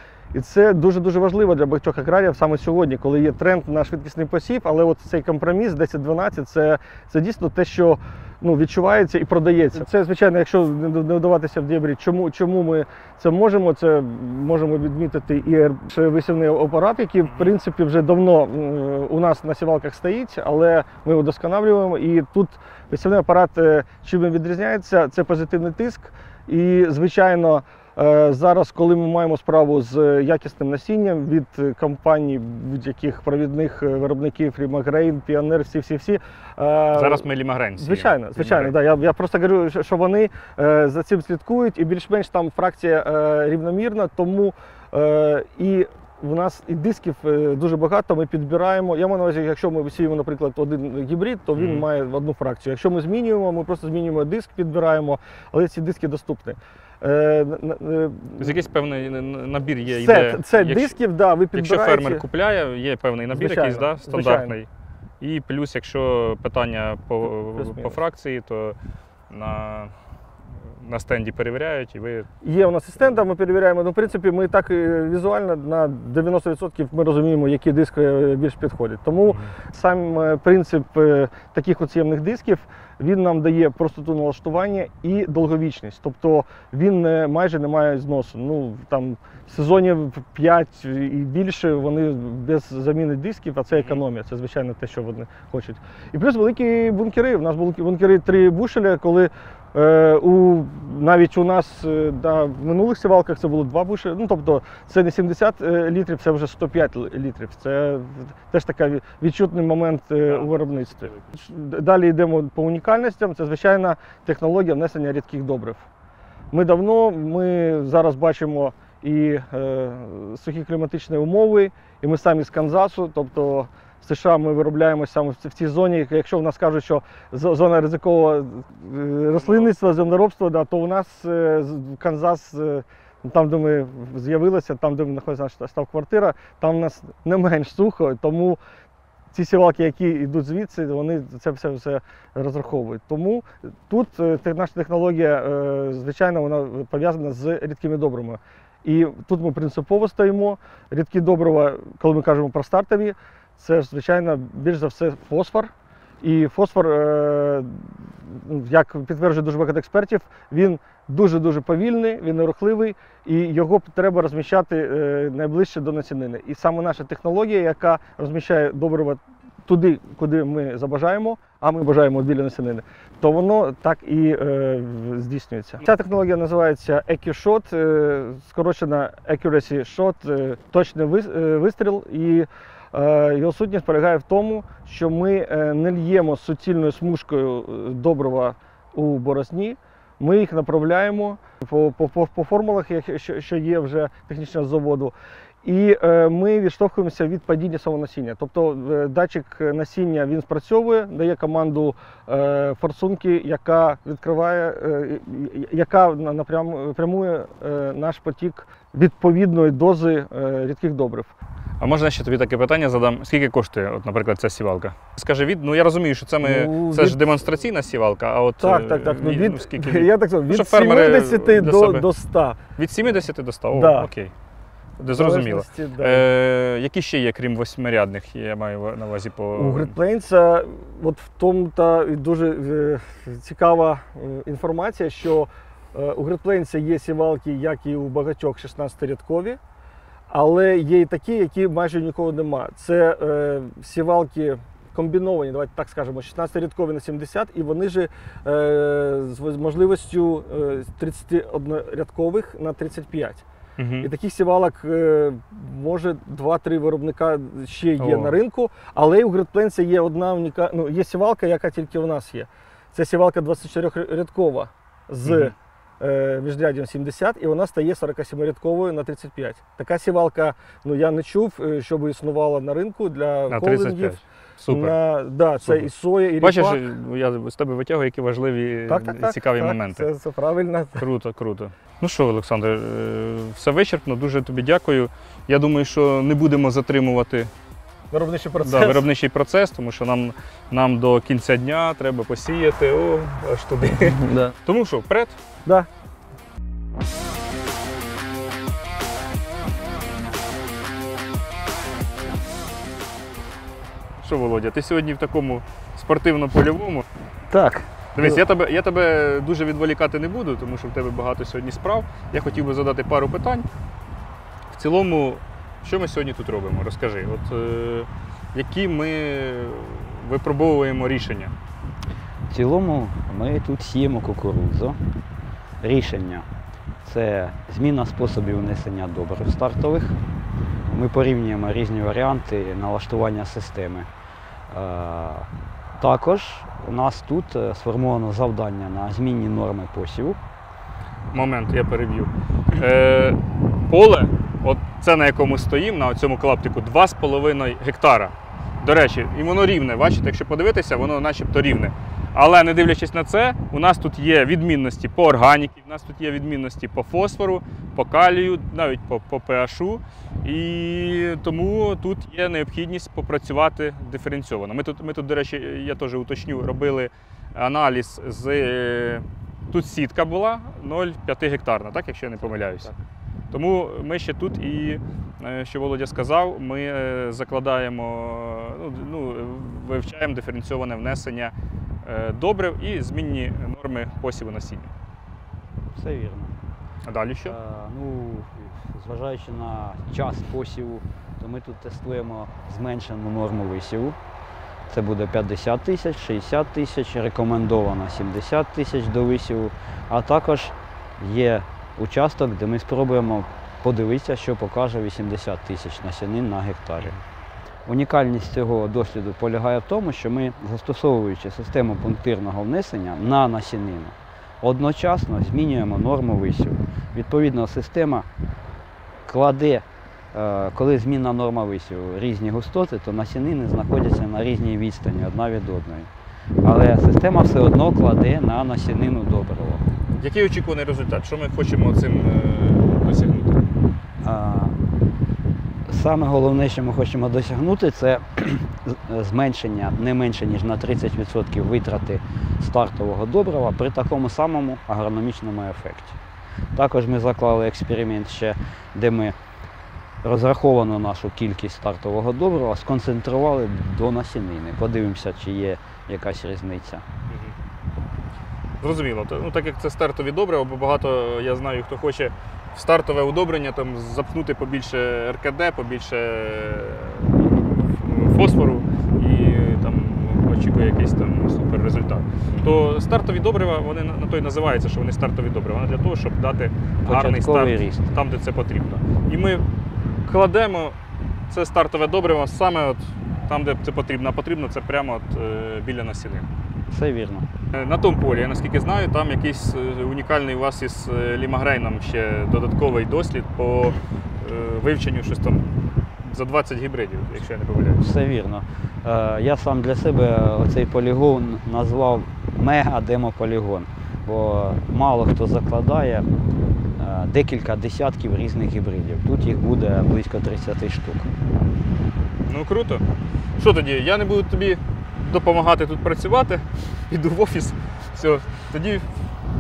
І це дуже-дуже важливо для багатьох аграріїв саме сьогодні, коли є тренд на швидкісний посів, але от цей компроміс 10-12 це, це дійсно те, що ну, відчувається і продається. Це, звичайно, якщо не вдаватися в дебрі, чому, чому ми це можемо, це можемо відмітити і висівний апарат, який, в принципі, вже давно у нас на сівалках стоїть, але ми його досконалюємо. І тут висівний апарат е, чим він відрізняється, це позитивний тиск. І, звичайно, зараз, коли ми маємо справу з якісним насінням від е, компаній будь-яких провідних е, виробників Рімагрейн, Піонер, всі-всі-всі. е, Зараз ми лімагрень сіємо. Звичайно, звичайно, да. Я, я просто кажу, що- вони е, за цим слідкують, і більш-менш там фракція е, рівномірна, тому е, і в нас і дисків е, дуже багато. Ми підбираємо. Я маю на увазі, якщо ми висіємо, наприклад, один гібрид, то він Мгм. має одну фракцію. Якщо ми змінюємо, ми просто змінюємо диск, підбираємо, але ці диски доступні. Е, е, Тобто якийсь певний набір є. це, йде, це якщо- дисків, да, ви Якщо фермер купляє, є певний набір Звичайно, якийсь да, звичайно. стандартний. І плюс, якщо питання по, по фракції, то на, на стенді перевіряють і ви. Є у нас і стенда, ми перевіряємо. Ну, в принципі, ми так е, візуально на 90% ми розуміємо, які диски е, більш підходять. Тому сам е, принцип таких оцємних дисків він нам дає простоту налаштування і довговічність. Тобто він е, майже не має зносу. Ну там сезонів 5 і більше вони без заміни дисків, а це економія. Це звичайно те, що вони хочуть. І плюс великі бункери. У нас були бункери 3 бушеля, коли Е, у, навіть у нас е, на минулих сівалках це було два буші. Ну тобто це не 70 е, літрів, це вже 105 літрів. Це теж такий відчутний момент у виробництві. Далі йдемо по унікальностям. Це звичайна технологія внесення рідких добрив. Ми давно, ми зараз бачимо і е, сухі кліматичні умови, і ми самі з Канзасу, тобто в США ми виробляємо саме в цій зоні. Якщо в нас кажуть, що зона ризикового е, рослинництва, землеробства, да, то у нас е, Канзас, е, там, де ми з'явилися, там, де знаходиться наша штаб-квартира, там у нас не менш сухо, тому ці сівалки, які йдуть звідси, вони це все, все розраховують. Тому тут наша технологія, звичайно, вона пов'язана з рідкими добрими. І тут ми принципово стоїмо. Рідкі добрива, коли ми кажемо про стартові, це звичайно, більш за все фосфор. І фосфор, е, як підтверджує дуже багато експертів, він дуже-дуже повільний, він нерухливий, і його треба розміщати е, найближче до насінини. І саме наша технологія, яка розміщає добрива туди, куди ми забажаємо, а ми бажаємо біля насінини, то воно так і е, здійснюється. Ця технологія називається EcuShot, скорочена Accuracy Shot, точний вистріл. І його сутність полягає в тому, що ми е, не л'ємо суцільною смужкою е, добрива у борозні. Ми їх направляємо по, по, по, формулах, що, є вже технічного заводу. І е, ми відштовхуємося від падіння самого насіння. Тобто е, датчик насіння він спрацьовує, дає команду е, форсунки, яка відкриває, е, яка на- напрям, прямує е, наш потік відповідної дози е, рідких добрив. А можна ще тобі таке питання задам? Скільки коштує, от, наприклад, ця сівалка? Скажи від, ну я розумію, що це ми. Ну, це від- ж демонстраційна сівалка, а от Так, е, так, так. Ну, від- від, ну, скільки від, я так скажу, від щоб 70 для до, до 100. від 70 до 100? О, Да. окей. Зрозуміло. Да. Е, які ще є, крім восьмирядних, я маю на увазі по. У Plains, от в тому та дуже е, цікава е, інформація, що е, у Plains є сівалки, як і у багатьох 16-рядкові, але є і такі, які майже нікого нема. Це е, сівалки комбіновані, давайте так скажемо, 16-рядкові на 70, і вони ж е, з можливістю е, 31-рядкових на 35. Мгм. І таких сівалок е, може 2-3 виробника ще є О. на ринку, але у Great Plains є одна уніка... ну, є сівалка, яка тільки у нас є. Це сівалка 24-рядкова з Мгм. Е, міжряддям 70, і вона стає 47-рядковою на 35. Така сівалка, ну я не чув, е, щоб існувала на ринку для На холдингів. Супер. На, да, це і соя, і Бачиш, ріпак. я з тебе витягую, які важливі Так, так, так, цікаві так, моменти. Це, це правильно. Круто, круто. Ну що, Олександр, е, все вичерпно, дуже тобі дякую. Я думаю, що не будемо затримувати Виробничий процес. да, виробничий процес, тому що нам, нам до кінця дня треба посіяти о, аж туди. Да. Тому що, вперед. Да. Що, Володя, ти сьогодні в такому спортивно-польовому. Так, Дивись, я тебе, я тебе дуже відволікати не буду, тому що в тебе багато сьогодні справ. Я хотів би задати пару питань. В цілому, що ми сьогодні тут робимо? Розкажи, от е, які ми випробовуємо рішення? В цілому ми тут сіємо кукурудзу. Рішення це зміна способів внесення добрив стартових. Ми порівнюємо різні варіанти налаштування системи. Е, Також у нас тут е, сформовано завдання на змінні норми посіву. Момент, я переб'ю. Е, поле, це на якому стоїмо, на цьому клаптику, 2,5 гектара. До речі, і воно рівне. Бачите, якщо подивитися, воно начебто рівне. Але не дивлячись на це, у нас тут є відмінності по органіки, у нас тут є відмінності по фосфору, по калію, навіть по, по pH. І тому тут є необхідність попрацювати диференційовано. Ми тут, ми тут, до речі, я теж уточню, робили аналіз з. е, Тут сітка була 0,5 гектарна, так, якщо я не помиляюся. Тому ми ще тут і, е, що Володя сказав, ми е, закладаємо, ну, ну, вивчаємо диференційоване внесення е, добрив і змінні норми посіву насіння. Все вірно. А далі що? Е, Ну, зважаючи на час посіву, то ми тут тестуємо зменшену норму висіву. Це буде 50 тисяч, 60 тисяч, рекомендовано 70 тисяч до висіву. А також є участок, де ми спробуємо подивитися, що покаже 80 тисяч насінин на гектарі. Унікальність цього досліду полягає в тому, що ми, застосовуючи систему пунктирного внесення на насінину, одночасно змінюємо норму висіву. Відповідно, система кладе, е, коли змінна норма висіву різні густоти, то насінини знаходяться на різній відстані одна від одної. Але система все одно кладе на насінину добрива. Який очікуваний результат? Що ми хочемо цим е, досягнути? Саме головне, що ми хочемо досягнути, це зменшення не менше ніж на 30% витрати стартового добрива при такому самому агрономічному ефекті. Також ми заклали експеримент ще, де ми розраховану нашу кількість стартового добрива сконцентрували до насінини. Подивимося, чи є якась різниця. Зрозуміло. Ну, так як це стартові добрива, бо багато я знаю, хто хоче в стартове удобрення там, запхнути побільше РКД, побільше е, фосфору і там очікує якийсь там супер результат. То стартові добрива, вони на то й називаються, що вони стартові добрива. Вони для того, щоб дати гарний Початковий старт ріст. там, де це потрібно. І ми кладемо це стартове добриво саме от там, де це потрібно. А потрібно це прямо от, е, біля насінин. Все вірно. Е, На тому полі, я наскільки знаю, там якийсь е, унікальний у вас із е, лімагрейном ще додатковий дослід по вивченню щось там за 20 гібридів, якщо я не помиляюсь. Все вірно. Я сам для себе оцей полігон назвав мега-демополігон, бо мало хто закладає декілька десятків різних гібридів. Тут їх буде близько 30 штук. Ну круто. Що тоді? Я не буду тобі допомагати тут працювати, іду в офіс. Все, тоді